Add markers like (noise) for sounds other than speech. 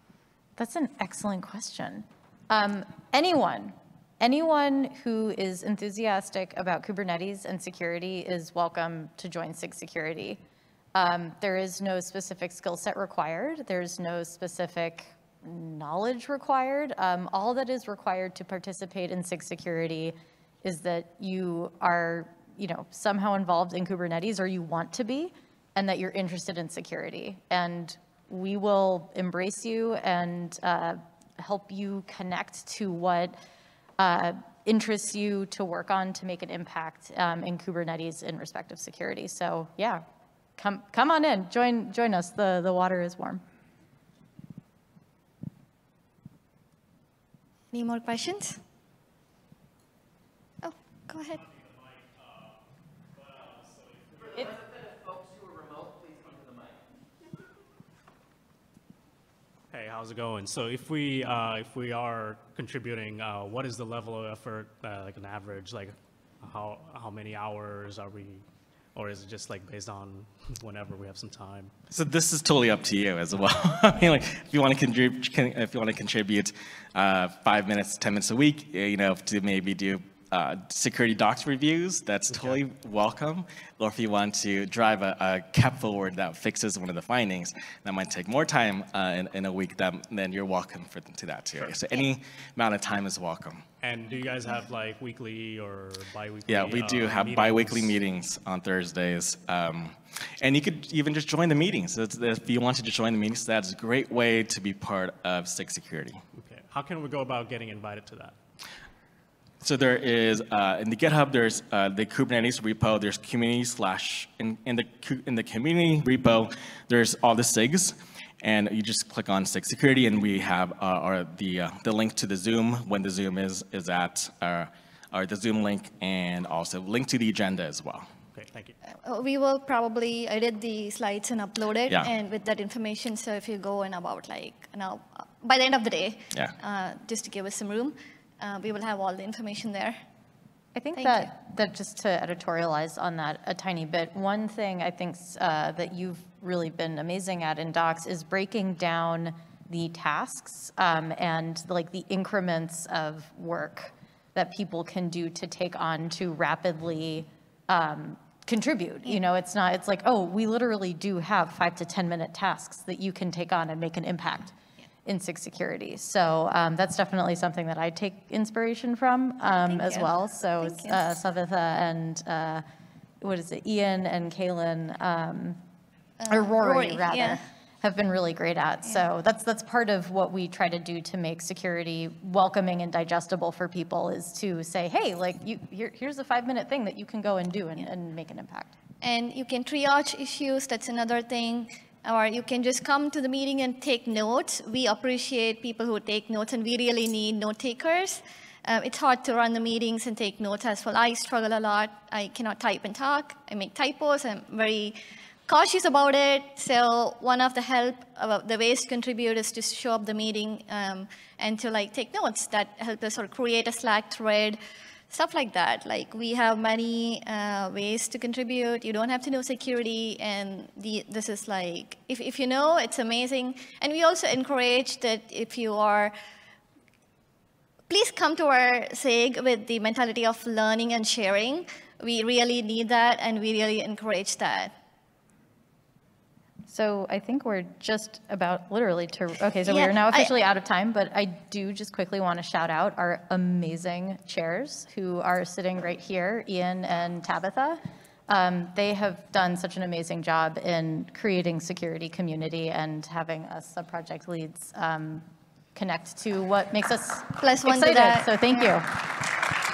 That's an excellent question. Um, anyone, anyone who is enthusiastic about Kubernetes and security is welcome to join SIG Security. Um, there is no specific skill set required. There's no specific knowledge required. Um, all that is required to participate in SIG Security is that you are, you know, somehow involved in Kubernetes or you want to be, and that you're interested in security. And we will embrace you and uh, help you connect to what uh, interests you to work on to make an impact um, in Kubernetes in respect of security. So yeah, come come on in, join join us. The the water is warm. Any more questions? Oh, go ahead. Hey, how's it going? So if we, uh, if we are contributing, uh, what is the level of effort, uh, like an average, like how, how many hours are we, or is it just like based on whenever we have some time? So this is totally up to you as well. (laughs) I mean, like, if you want to contribute, if you want to contribute uh, five minutes, ten minutes a week, you know, to maybe do uh, security docs reviews, that's totally welcome. Or if you want to drive a, a KEP forward that fixes one of the findings, that might take more time uh, in, in a week. That, then you're welcome for, to that too. So any amount of time is welcome. And do you guys have like weekly or bi-weekly? Yeah, we do uh, have bi-weekly meetings? meetings on Thursdays. Um, and you could even just join the meetings. If you wanted to join the meetings, that's a great way to be part of SIG security. Okay. How can we go about getting invited to that? So there is, uh, in the GitHub, there's uh, the Kubernetes repo, there's community slash, in, in, the, in the community repo, there's all the SIGs. And you just click on SIG security and we have uh, our, the, uh, the link to the Zoom when the Zoom is, is at, uh, or the Zoom link and also link to the agenda as well. Okay, thank you. Uh, We will probably edit the slides and upload it, Yeah. and with that information, so if you go in about like, now, by the end of the day, Yeah. uh, just to give us some room, uh, we will have all the information there. I think Thank that, that just to editorialize on that a tiny bit, one thing I think uh, that you've really been amazing at in Docs is breaking down the tasks um, and like the increments of work that people can do to take on to rapidly um, contribute. You know, it's not, it's like, oh, we literally do have five to 10 minute tasks that you can take on and make an impact in SIG security. So um, that's definitely something that I take inspiration from um, as you. well. So Thank uh, Savitha and uh, what is it, Ian and Kaylin, um, or Uh, Rory, Rory, rather, yeah. have been really great at. So that's that's part of what we try to do to make security welcoming and digestible for people is to say, hey, like you, here, here's a five minute thing that you can go and do and, and make an impact. And you can triage issues, that's another thing. Or you can just come to the meeting and take notes. We appreciate people who take notes, and we really need note takers. Um, it's hard to run the meetings and take notes as well. I struggle a lot. I cannot type and talk. I make typos. I'm very cautious about it. So one of the help, uh, the ways to contribute is to show up the meeting um, and to like take notes that help us or create a Slack thread stuff like that. Like we have many uh, ways to contribute. You don't have to know security, and the, this is like if if you know, it's amazing. And we also encourage that if you are please come to our SIG with the mentality of learning and sharing. We really need that, and we really encourage that. So I think we're just about literally to, okay, so we are now I- officially out of time, but I do just quickly want to shout out our amazing chairs who are sitting right here, Ian and Tabitha. Um, They have done such an amazing job in creating security community and having us sub-project leads um, connect to what makes us Plus excited. that. So thank you.